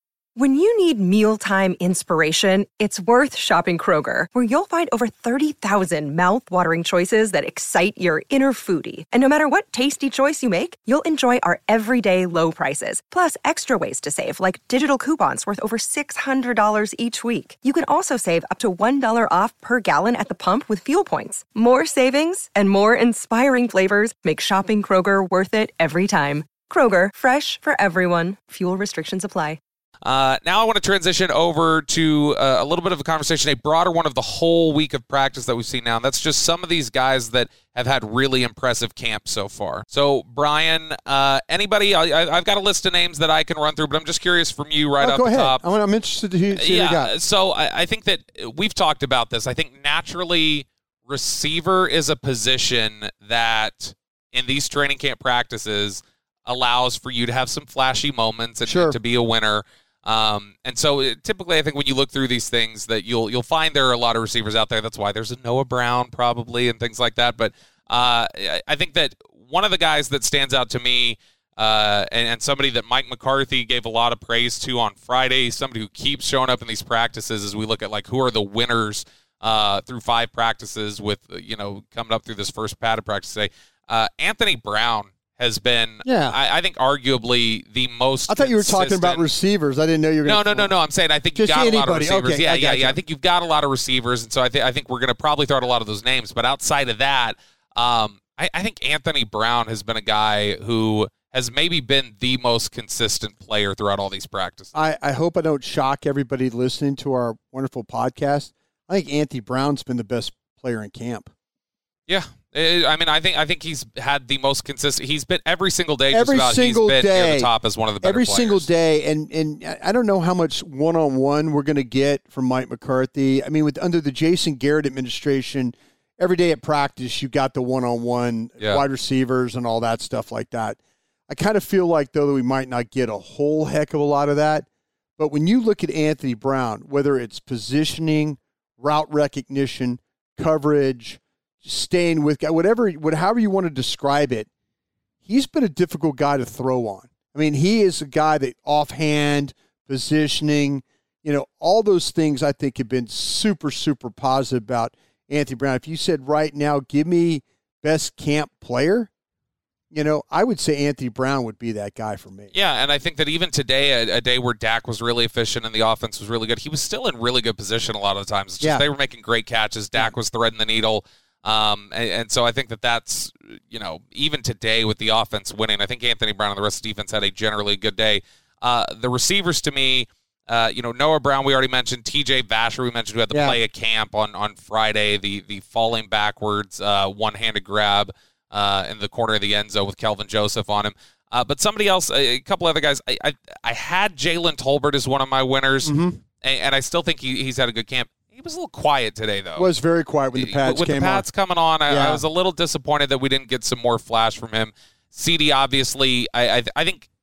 When you need mealtime inspiration, it's worth shopping Kroger, where you'll find over 30,000 mouthwatering choices that excite your inner foodie. And no matter what tasty choice you make, you'll enjoy our everyday low prices, plus extra ways to save, like digital coupons worth over $600 each week. You can also save up to $1 off per gallon at the pump with fuel points. More savings and more inspiring flavors make shopping Kroger worth it every time. Kroger, fresh for everyone. Fuel restrictions apply. Uh, now I want to transition over to uh, a little bit of a conversation, a broader one of the whole week of practice that we've seen now. And that's just some of these guys that have had really impressive camps so far. So, Brian, uh, anybody? I, have got a list of names that I can run through, but I'm just curious from you right oh, off go the ahead. top. I'm interested to hear, see yeah, So I, I think that we've talked about this. I think naturally, receiver is a position that in these training camp practices allows for you to have some flashy moments and, sure. and to be a winner. Um, and so it, typically, I think when you look through these things, that you'll you'll find there are a lot of receivers out there. That's why there's a Noah Brown probably and things like that. But uh, I think that one of the guys that stands out to me. Uh, and, and, somebody that Mike McCarthy gave a lot of praise to on Friday, somebody who keeps showing up in these practices as we look at like who are the winners uh, through five practices with you know coming up through this first padded practice today. Uh, Anthony Brown has been, yeah. I, I, think, arguably the most. I thought you were talking about receivers. I didn't know you were. No, no, no, no. I'm saying I think you've got anybody. a lot of receivers. Okay, yeah, yeah, you. yeah. I think you've got a lot of receivers, and so I think I think we're going to probably throw out a lot of those names. But outside of that, um, I, I think Anthony Brown has been a guy who has maybe been the most consistent player throughout all these practices. I, I hope I don't shock everybody listening to our wonderful podcast. I think Anthony Brown's been the best player in camp. Yeah, I mean, I think I think he's had the most consistent. He's been every single day. Every about, single he's been day, near the top as one of the better every players. single day, and and I don't know how much one on one we're going to get from Mike McCarthy. I mean, with under the Jason Garrett administration, every day at practice you got the one on one wide receivers and all that stuff like that. I kind of feel like though that we might not get a whole heck of a lot of that, but when you look at Anthony Brown, whether it's positioning, route recognition, coverage staying with whatever, whatever you want to describe it, he's been a difficult guy to throw on. I mean, he is a guy that offhand positioning, you know, all those things I think have been super, super positive about Anthony Brown. If you said right now, give me best camp player, you know, I would say Anthony Brown would be that guy for me. Yeah, and I think that even today, a, a, day where Dak was really efficient and the offense was really good, he was still in really good position a lot of the times. Just Yeah. they were making great catches. Dak was threading the needle. Um, and, and so I think that that's, you know, even today with the offense winning, I think Anthony Brown and the rest of the defense had a generally good day. Uh, the receivers to me, uh, you know, Noah Brown, we already mentioned. TJ Vasher, we mentioned, who had to Yeah. play a camp on, on Friday, the, the falling backwards, uh, one handed grab uh, in the corner of the end zone with Kelvin Joseph on him. Uh, but somebody else, a, a couple other guys, I, I, I had Jalen Tolbert as one of my winners, Mhm. and, and I still think he, he's had a good camp. He was a little quiet today, though. Was very quiet when the pads with came the Pats coming on, I, Yeah. I was a little disappointed that we didn't get some more flash from him. CD, obviously, I I, I think